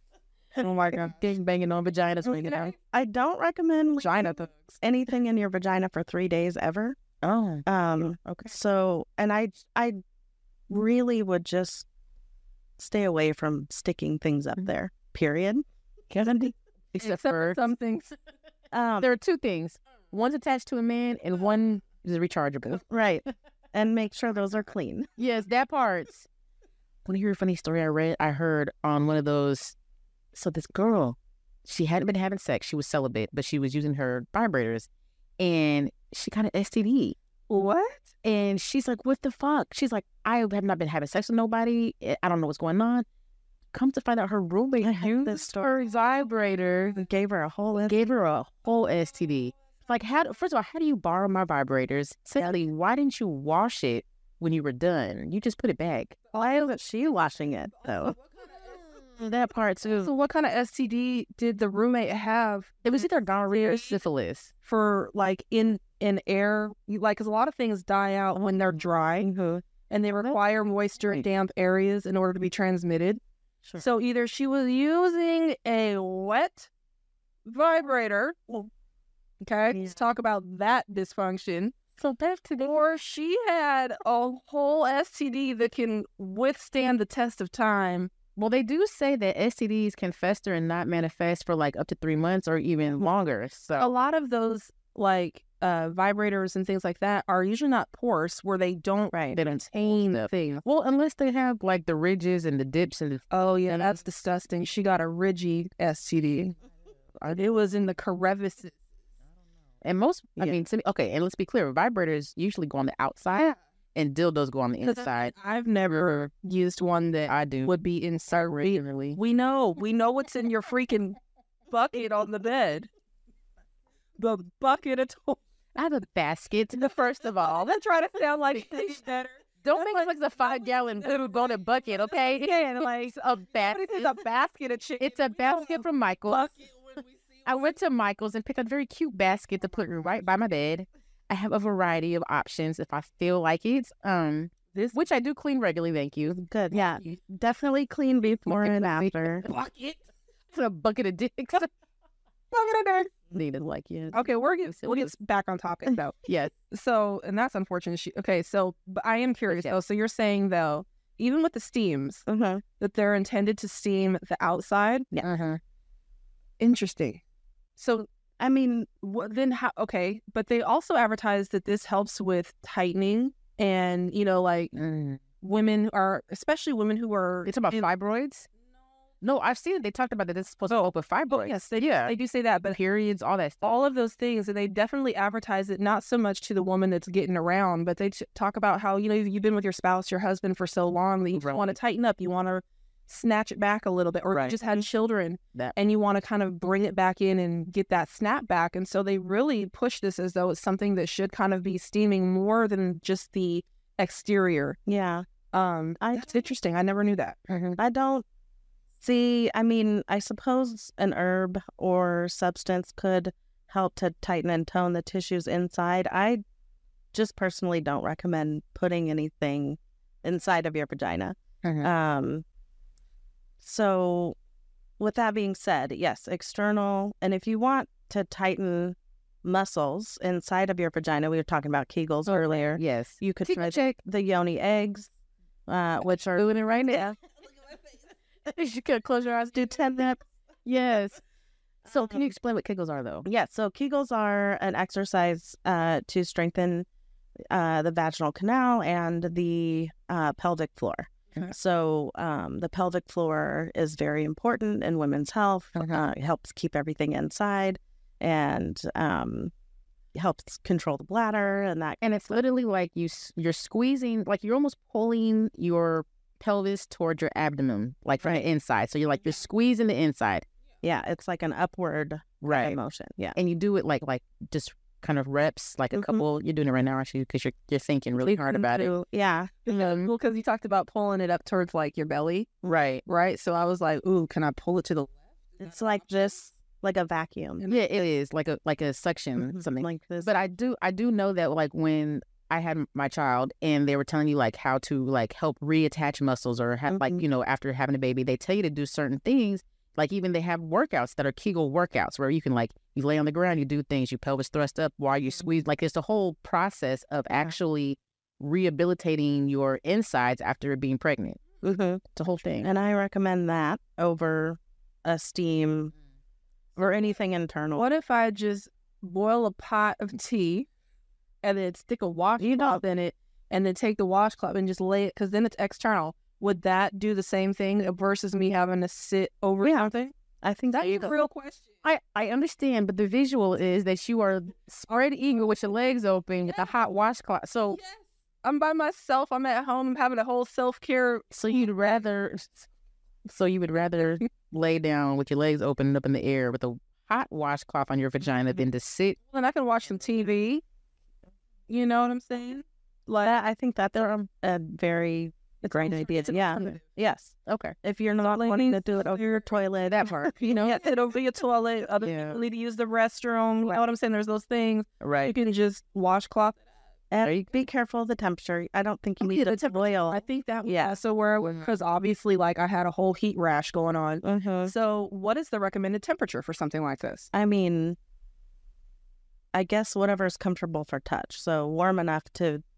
Oh my god. Gang banging on vaginas right Can now. I- I don't recommend Vagina thugs. anything in your vagina for three days ever. Oh, Um, okay. so and I I really would just stay away from sticking things up Mhm. there. Period. Except for some things. Um, there are two things. One's attached to a man, and one is rechargeable. right, and make sure those are clean. Yes, that part. Want to hear a funny story I read? I heard on one of those. So this girl, she hadn't been having sex. She was celibate, but she was using her vibrators, and she got an STD. What? And she's like, "What the fuck?" She's like, "I have not been having sex with nobody. eh, I- I don't know what's going on." Come to find out, her roommate I heard this used her story. vibrator, Gave her a whole list. gave her a whole STD. Like, how? do- First of all, how do you borrow my vibrators? Secondly, why didn't you wash it when you were done? You just put it back. Why isn't she washing it though? That part too. So what kind of STD did the roommate have It was either gonorrhea or syphilis. for like in in air? You- Like, 'cause a lot of things die out when they're dry, and they require moisture in Mm-hmm. right. damp areas in order to be transmitted. Sure. So either she was using a wet vibrator. Mm. Okay, Yeah. let's talk about that dysfunction. So back to Or she had a whole STD that can withstand the test of time. well, they do say that STDs can fester and not manifest for like up to three months or even longer. a So lot of those like uh vibrators and things like that are usually not porous where they don't Right. they don't pain the thing. Well, unless they have like the ridges and the dips and the oh yeah that's disgusting she got a ridgy std it was in the crevices and most. I Yeah. mean, to me, okay. And let's be clear, vibrators usually go on the outside, and dildos go on the 'Cause I- inside. i've never used one that I do. would be inside Really? we know we know what's in your freaking bucket on the bed the bucket of toilet I have a basket. first of all i'm trying to sound like it's better Don't make it like it's a five gallon little bonnet bucket, okay? yeah like It's a but basket. it's in a basket of chicken It's a basket from Michael's. bucket I went to Michael's and picked a very cute basket to put right by my bed. I have a variety of options if I feel like it. Um, this which I do clean regularly. Thank you. Good. Yeah, definitely clean before and after. Bucket. It's a bucket of dicks. bucket of dirt Needed like yeah. Okay, we're getting So we'll it get was- back on topic though. Yes. So, and that's unfortunate. She, okay, so but I am curious Yeah. though. So you're saying though, even with the steams, Mm-hmm. Uh-huh. that they're intended to steam the outside. Uh-huh. Interesting. So I mean, wha- then how? Okay, but they also advertise that this helps with tightening, and you know, like Mm. women are, especially women who are You talking about in- Oh. fibroids? No, I've seen it. They talked about that. It's supposed to help with fibroids. yes, they, yeah. they do say that, but periods, all that stuff. all of those things, and they definitely advertise it not so much to the woman that's getting around, but they t- talk about how you know you've you've been with your spouse, your husband for so long that you Right. want to tighten up, you want to snatch it back a little bit, or Right. you just had children That- and you want to kind of bring it back in and get that snap back, and so they really push this as though it's something that should kind of be steaming more than just the exterior. Yeah. Um, I- that's interesting. I never knew that. I don't see. I mean, I suppose an herb or substance could help to tighten and tone the tissues inside. I just personally don't recommend putting anything inside of your vagina. Mhm. Um, so, with that being said, yes, external. And if you want to tighten muscles inside of your vagina, we were talking about Kegels earlier. Yes. You could Take try a check. the yoni eggs, uh, which are Doing it right now. you could close your eyes, do 10 laps. Yes. So can you Um, explain what Kegels are though? Yeah, so Kegels are an exercise uh, to strengthen uh, the vaginal canal and the uh, pelvic floor. Mhm. So um, the pelvic floor is very important in women's health. Okay. Uh, it helps keep everything inside and um, helps control the bladder and that. And it's literally like you s- you're squeezing, like you're almost pulling your pelvis toward your abdomen, like from the inside. So you're like you're squeezing the inside, Yeah, it's like an upward right? motion. Yeah. And you do it like like just kind of reps, like a Mm-hmm. Mhm. couple. You're doing it right now actually because you're you're thinking really hard about it. So, Mm-hmm. Yeah. Um, Mm-hmm. Well, because you talked about pulling it up towards like your belly, right. right? So I was like, ooh, can I pull it to the It's like this, like a vacuum. Yeah, it is like a like a suction Mm-hmm. Mhm. Mm-hmm. something. like this. But I do I do know that like when I had m- my child and they were telling you like how to like help reattach muscles or have like Mhm. you know after having a baby they tell you to do certain things like even they have workouts that are Kegel workouts where you can like you lay on the ground you do things you pelvis thrust up while you squeeze like it's the whole process of actually rehabilitating your insides after being pregnant Mhm. it's a whole thing And I recommend that over a steam or anything internal. Mm. What if I just boil a pot of tea and then stick a washcloth in it and then take the washcloth and just lay it because then it's external. Would that do the same thing versus me having to sit over something? I think That's that you a real question. I I understand but the visual is that you are spread eagle with your legs open with a hot washcloth so I'm by myself. I'm at home. I'm having a whole self care. So you'd rather, so you would rather lay down with your legs open and up in the air with a hot washcloth on your vagina than to sit. And I can watch some TV. You know what I'm saying? like that, I think that they're um, a very great idea. Yeah. Yes. Okay. If you're not wanting to do it over your toilet, that part, you know. Yeah, sit over your toilet. Other Yeah. people need to use the restroom. You know what I'm saying? There's those things. You Right. can just washcloth There you And be careful of the temperature. I don't think you need to boil. I think that was Yeah. also where Mhm. because obviously like I had a whole heat rash going on. Mhm. So what is the recommended temperature for something like this? I mean, I guess whatever's comfortable for touch. So warm enough to